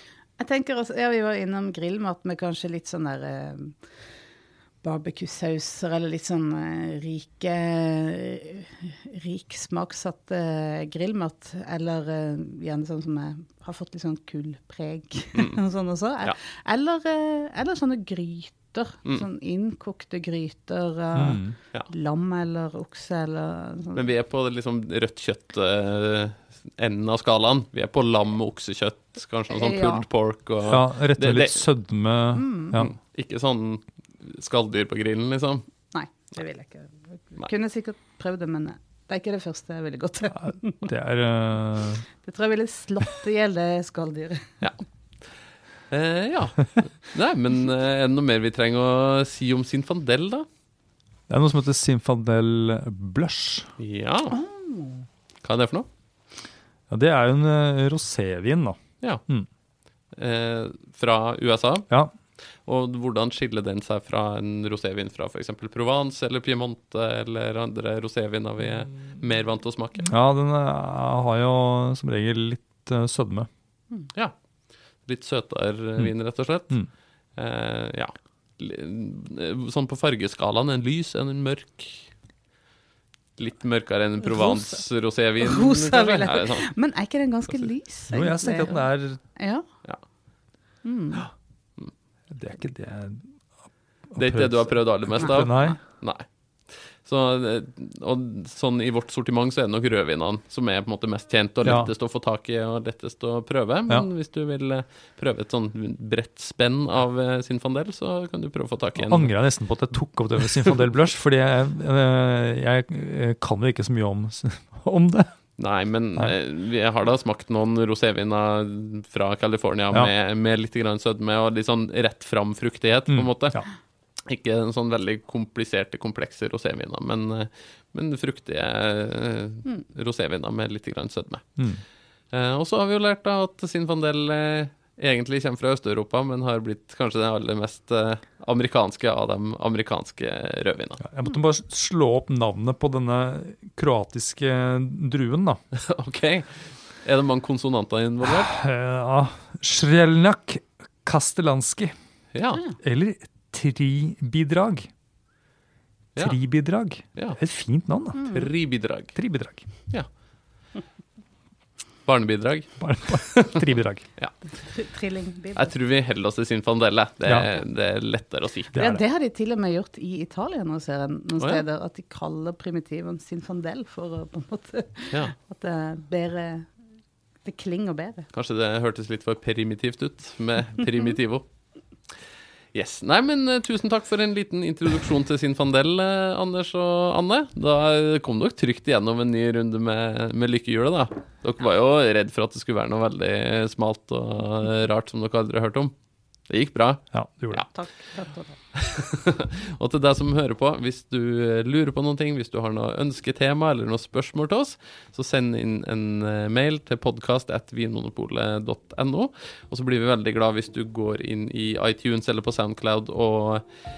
Jeg tenker også, ja, Vi var innom grillmat med kanskje litt sånn der eh, barbecue-sauser, eller litt sånn eh, rike Rik smaksatt eh, grillmat. Eller eh, gjerne sånn som jeg har fått litt sånn kullpreg og sånn også. Mm. Ja. Eller, eh, eller sånne gryter. Mm. Sånn innkokte gryter av Mm. Ja. lam eller okse eller sånn. Men vi er på liksom rødt kjøtt-enden av skalaen. Vi er på lam og oksekjøtt, kanskje noe sånn Ja. pulled pork og Ja, rette Det- litt det- sødme. Ja. Mm. Ikke sånn skalldyr på grillen, liksom. Nei, det vil jeg ikke. Nei. Kunne sikkert prøvd det, men det er ikke det første jeg ville gått til. Det er eh, Det tror jeg ville slått i hjel det skalldyret. Eh, ja. Nei, men eh, er det noe mer vi trenger å si om Sinfandel, da? Det er noe som heter Sinfandel blush. Ja. Ah. Hva er det for noe? Ja, det er jo en eh, rosévin, da. Ja. Mm. Eh, fra USA. Ja, Og hvordan skiller den seg fra en rosévin fra f.eks. Provence eller Piemonte eller andre roséviner vi er mer vant til å smake? ja den eh, har jo som regel litt eh, sødme. Litt søtere eh, vin, rett og slett. Mm. Eh, ja. li- Sånn på fargeskalaen, en lys enn en mørk Litt mørkere enn en Provence-rosévin. Rosa, kanskje? vil jeg- Er det sånn? Men er ikke den ganske lys? Jo, jeg tenker at den er Ja. Ja. Mm. Det er ikke det jeg har Det er ikke det du har prøvd aller mest av? Nei. Nei. Så, eh, og sånn I vårt sortiment så er det nok rødvinene som er på en måte mest kjent og Ja. lettest å få tak i og lettest å prøve. Men Ja. hvis du vil eh, prøve et sånn bredt spenn av eh, Sinfandel, så kan du prøve å få tak i Jeg en. angrer nesten på at jeg tok opp det med Sinfandel Blush, fordi jeg, eh, jeg eh, kan jo ikke så mye om, om det. Nei, men Nei. eh, vi har da smakt noen roséviner fra California Ja. med, med litt grann sødme og litt sånn rett fram fruktighet, på Mm, en måte. ja. Ikke en sånn veldig kompliserte, komplekse roséviner, men, eh, men fruktige eh, roséviner med litt grann sødme. Mm. Eh, og så har vi jo lært da at Sinfandel eh, egentlig kommer fra Øst-Europa, men har blitt kanskje den aller mest eh, amerikanske av de amerikanske rødvinene. Jeg måtte bare slå opp navnet på denne kroatiske druen, da. ok. Er det mange konsonanter involvert? Uh, Shrelnak Kastelanski, Ja. eller Tribidrag. Ja. Mm. Tribidrag. ja. Det er Et fint navn, da. Ribidrag. Tribidrag. Barnebidrag. Bare, bare Tribidrag. Tr- Trilling. Bibel. Jeg tror vi holder oss til Sinfandelle. Det, Ja. det er lettere å si. Det ja, er det. det har de til og med gjort i Italia nå, ser jeg noen Å, ja. steder. At de kaller primitiven sin fandel for å på en måte Ja. At det er bedre Det klinger bedre. Kanskje det hørtes litt for primitivt ut med Primitivo. Yes. Nei, men eh, tusen takk for en liten introduksjon til Sinfandel, eh, Anders og Anne. Da kom dere trygt igjennom en ny runde med, med lykkehjulet, da. Dere var jo redd for at det skulle være noe veldig smalt og rart som dere aldri har hørt om. Det gikk bra. Ja, du gjorde det. Takk. takk, takk, takk. Og til deg som hører på, hvis du eh, lurer på noen ting, hvis du har noe ønsketema eller noe spørsmål til oss, så send inn en eh, mail til podkast.vinmonopolet.no. Og så blir vi veldig glad hvis du går inn i iTunes eller på Soundcloud og